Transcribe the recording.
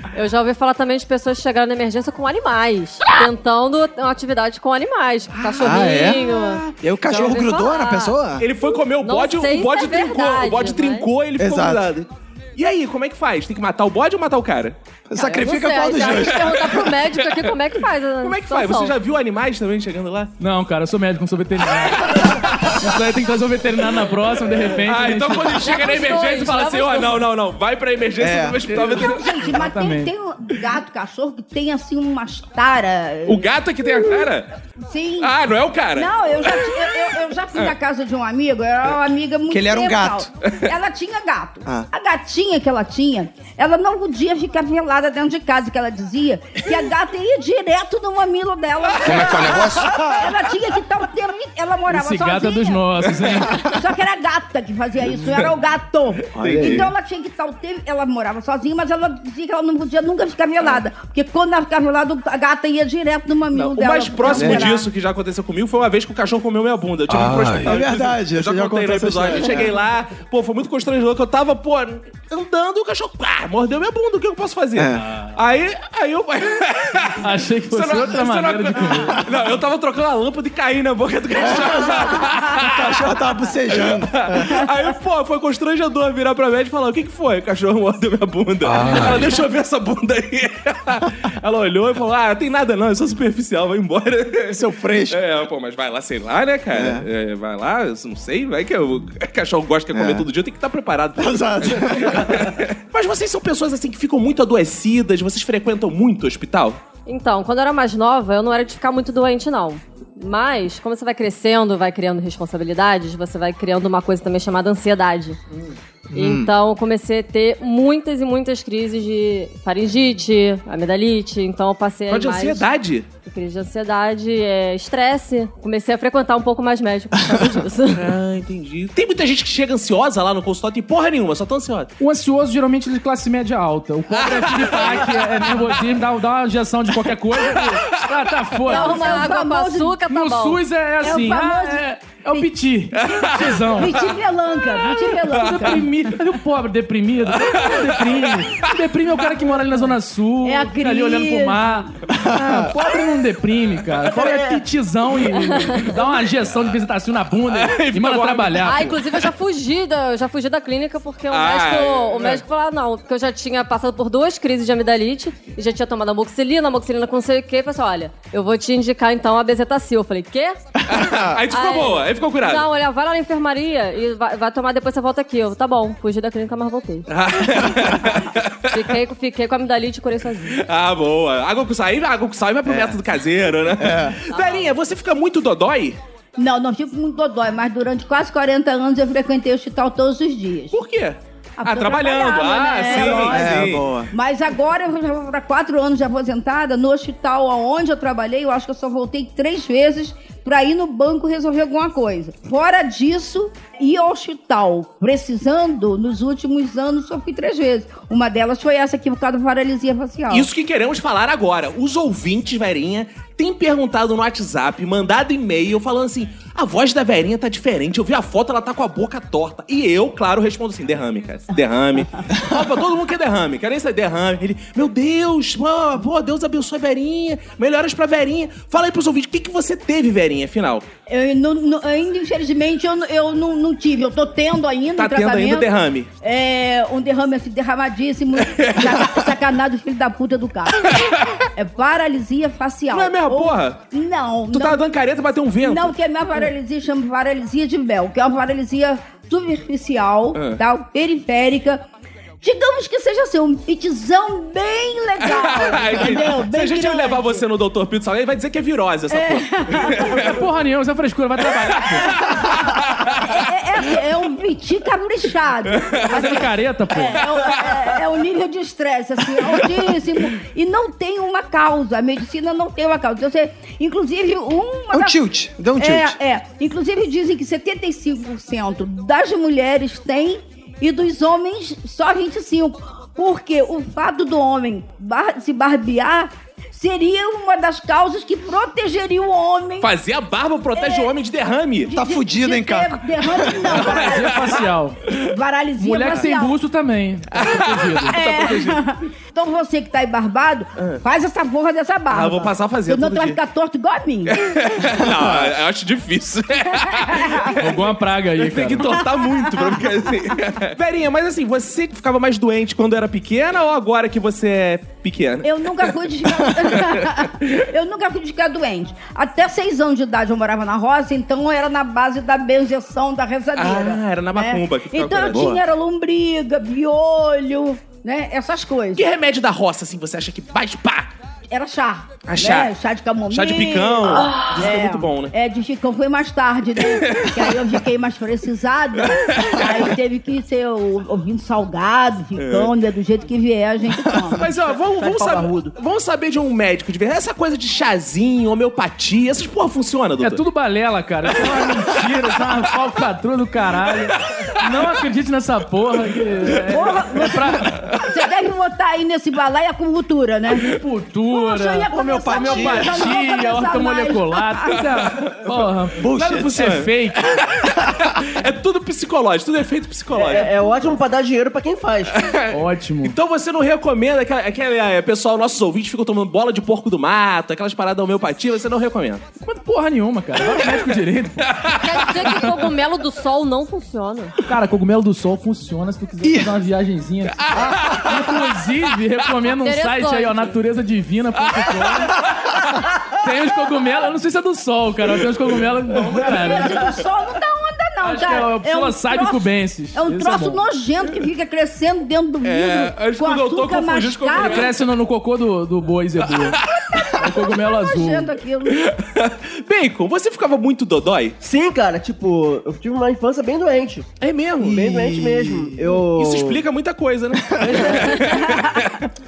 Eu já ouvi falar também de pessoas que chegaram na emergência com animais, tentando uma atividade com animais, Ah, é? com cachorrinho. E aí o cachorro ouvi grudou falar. na pessoa? Ele foi comer o Não bode, sei o se bode é trincou. verdade, o bode mas- trincou ele ficou Exato. grudado. E aí, como é que faz? Tem que matar o bode ou matar o cara? Sacrifica Não sei, qual dos já dois? Tem que perguntar pro médico aqui como é que faz. a Como é que faz? Você situação. já viu animais também chegando lá? Não, cara, eu sou médico, não sou veterinário. Isso aí tem que trazer um veterinário na próxima, de repente. Ah, a gente- então quando ele chega na Leva os emergência e dois, fala leva assim, os ó, dois. não, não, não, vai pra emergência É. do hospital veterinário. Gente, mas tem, Exatamente. tem um gato, cachorro que tem assim umas taras. assim, O gato é que tem a cara? Sim. Ah, não é o cara? Não, eu já, ti- eu, eu- eu já fui na casa de um amigo, era uma amiga muito Ah. Que ele era um tempo, gato. tal. Ela tinha gato. Ah. A gatinha que ela tinha, ela não podia ficar velada dentro de casa, que ela dizia que a gata ia direto no mamilo dela. Como é que é o negócio? Ela tinha que estar o tempo. Ela morava Esse sozinha. gato é dos nossos, hein? Só que era a gata que fazia isso, não era o gato. Olha aí. Então ela tinha que estar o tempo. Ela morava sozinha, mas ela dizia que ela não podia nunca ficar velada. Porque quando ela ficava velada, a gata ia direto no mamilo Não, o dela. mais próximo Era. disso que já aconteceu comigo foi uma vez que o cachorro comeu minha bunda. Eu tive que ir pro Ai. hospital. É verdade, Eu já, você contei já no contou essa episódio. Eu história. cheguei lá, pô, foi muito constrangedor que eu tava, pô, andando e o cachorro pá, mordeu minha bunda. O que eu posso fazer? É. Aí, aí eu. Achei que fosse outra maneira de comer. Não, eu tava trocando a lâmpada e caí na boca do cachorro. O cachorro tava bucejando. Aí, pô, foi constrangedor virar pra médica e falar: o que que foi? O cachorro mordeu minha bunda. Ela, deixa eu ver essa bunda aí. Ela olhou e falou: ah, não tem nada não, é só superficial, vai embora. Seu fresco. É, pô, mas vai lá, sei lá, né, cara? É, vai lá, eu não sei, vai que o cachorro gosta que comer É. todo dia, tem que estar preparado. Exato. mas vocês são pessoas assim que ficam muito adoecidas, vocês frequentam muito o hospital? Então, quando eu era mais nova, eu não era de ficar muito doente, não. Mas, como você vai crescendo, vai criando responsabilidades, você vai criando uma coisa também chamada ansiedade. Hum. Então, eu comecei a ter muitas e muitas crises de faringite, amidalite. Então, eu passei Mas de mais... ansiedade. Crise de ansiedade, é, estresse. Comecei a frequentar um pouco mais médicos por causa disso. Ah, entendi. Tem muita gente que chega ansiosa lá no consultório, tem porra nenhuma, só tá ansiosa. O ansioso geralmente é de classe média alta. O pobre é piripaque, é nervosismo, dá, dá uma injeção de qualquer coisa. Ah, tá Dá foda. uma água com famoso- açúcar, tá No bom. SUS é, é assim, famoso- ah, é, é o piti. Pitizão. Viti Pelanca, Viti Pelanca. Deprimido. Cadê o pobre deprimido? é Não Deprime. O deprime é o cara que mora ali na Zona Sul. É a Tá ali crise. olhando pro mar. Ah, pobre não deprime, cara. Pobre é pitizão e dá uma injeção de visitação na bunda e manda trabalhar. Ah, inclusive eu já fugi da, eu já fugi da clínica porque o É Ah, médico, é. o médico falou, ah, não, porque eu já tinha passado por duas crises de amidalite e já tinha tomado amoxilina, amoxilina com não sei o quê. Ele falou assim, olha, eu vou te indicar então a bezetacil. Eu falei, quê? aí tu ficou Ai. boa, aí ficou curado. Não, olha, vai lá na enfermaria e vai, vai tomar, depois você volta aqui. Eu, tá bom, fugi da clínica, mas voltei. fiquei, fiquei com a amidalite e curei sozinha. Ah, boa. Água com sal, aí água com sal aí vai pro É. método caseiro, né? Verinha, você fica muito dodói? Não, não fico muito dodói, mas durante quase 40 anos eu frequentei o hospital todos os dias. Por quê? Ah, Ah, porque eu trabalhando. trabalhava, Ah, né? sim, É, É, sim. boa. Mas agora eu já vou para quatro anos de aposentada no hospital onde eu trabalhei. Eu acho que eu só voltei três vezes pra ir no banco resolver alguma coisa. Fora disso, ir ao hospital. Precisando, nos últimos anos, só fui três vezes. Uma delas foi essa aqui, por causa da paralisia facial. Isso que queremos falar agora. Os ouvintes, Verinha, têm perguntado no WhatsApp, mandado e-mail, falando assim: a voz da Verinha tá diferente, eu vi a foto, ela tá com a boca torta. E eu, claro, respondo assim: derrame, cara. Derrame. Fala pra todo mundo que é derrame, cara. Isso é derrame. Ele, meu Deus, pô, pô, Deus abençoe a Verinha, melhoras pra Verinha. Fala aí pros ouvintes, o que, que você teve, Verinha, afinal? Eu, não- não- ainda, infelizmente, eu, não- eu não, não tive. Eu tô tendo ainda Tá um tendo tratamento. ainda derrame. É, um derrame assim, derramadíssimo. saca- sacanagem do filho da puta do cara. É paralisia facial. Não é mesmo, Ou- porra? Não, Tu não. tava dando careta pra ter um vento. Não, que a minha paralisia chama paralisia de Bell, que é uma paralisia superficial, Ah. tá? periférica. Digamos que seja assim, um pitizão bem legal, entendeu? Se a Bem gente grande. levar você no Dr. Pito Salé, ele vai dizer que é virose essa porra. É porra nenhuma, isso é frescura, vai trabalhar. É, é- é um piti caprichado. Pô. Fazendo careta, pô. É, o- é- é o nível de estresse, assim, altíssimo. E não tem uma causa. A medicina não tem uma causa. Então, Você, inclusive, uma. É um da- tilt, deu um tilt. É, é. Inclusive, dizem que 75% das mulheres têm e dos homens só 25%. Porque o fato do homem bar- se barbear seria uma das causas que protegeria o homem. Fazer a barba protege É. o homem de derrame. Tá fudido, hein, ter Caco? Derrame não, Paralisia facial. paralisia- paralisia Mulher que tem facial. busto também. É. Então você que tá aí barbado, faz essa porra dessa barba. Ah, eu vou passar a fazer Senão todo tu vai dia. ficar torto igual a mim. não, eu acho difícil. Alguma praga aí, Tem cara. que tortar muito pra ficar assim. Verinha, mas assim, você que ficava mais doente quando era pequena ou agora que você é pequena? Eu nunca fui de ficar... Eu nunca fui de ficar doente. Até seis anos de idade eu morava na roça, então eu era na base da benzeção, da rezadeira. Ah, era na macumba que ficava Então eu curado. Boa. tinha era lombriga, piolho, né? Essas coisas. Que remédio da roça, assim, você acha que mais pá? Era chá. Ah, chá. né? Chá de camomila. Ah, Chá de picão. Dizem que é muito bom, né? É, de picão foi mais tarde, né? que aí eu fiquei mais precisada. aí teve que ser o- ouvindo salgado, picão, É. né? Do jeito que vier, a gente toma. Mas ó, vamos, vamos, pau saber, barrudo. vamos saber de um médico de verdade. Essa coisa de chazinho, homeopatia, essas porra funciona, doutor? É tudo balela, cara. Isso é uma mentira, isso é uma falcatrua do caralho. Não acredite nessa porra. Que é, Porra, é pra Você deve botar aí nesse balaio a cultura, né? Poxa, é eu cultura, ia começar mais, eu não vou homeopatia, começar ortomolecular. Tudo é, porra, Nada é funciona. fake. É tudo psicológico, tudo efeito psicológico. É, é ótimo pra dar dinheiro pra quem faz. Ótimo. Então você não recomenda aquela, aquele eh, pessoal, nossos ouvintes ficam tomando bola de porco do mato, aquelas paradas da homeopatia, você não recomenda. Mas porra nenhuma, cara. Vai no médico direito. pô. Quer dizer que cogumelo do sol não funciona. Cara, cogumelo do sol funciona se tu quiser fazer uma viagenzinha. Ah, Inclusive, recomendo um Interessante. site aí, ó, naturezadivina.com. Tem uns cogumelos, eu não sei se é do sol, cara. Tem uns cogumelos bons, cara. Esse do sol não dá onda, não, né? Acho cara. um que é o psilocybe troço- cubensis. É um Esse troço é bom. nojento que fica crescendo dentro do vidro. É, acho com que o doutor açúcar confundiu isso com mascavo. Cresce no, no cocô do, do boi Zebu. É um cogumelo azul. Nojento aquilo. Bacon, você ficava muito dodói? Sim, cara, tipo, eu tive uma infância bem doente. É mesmo? Bem doente mesmo. Eu. Hum. Isso explica muita coisa, né?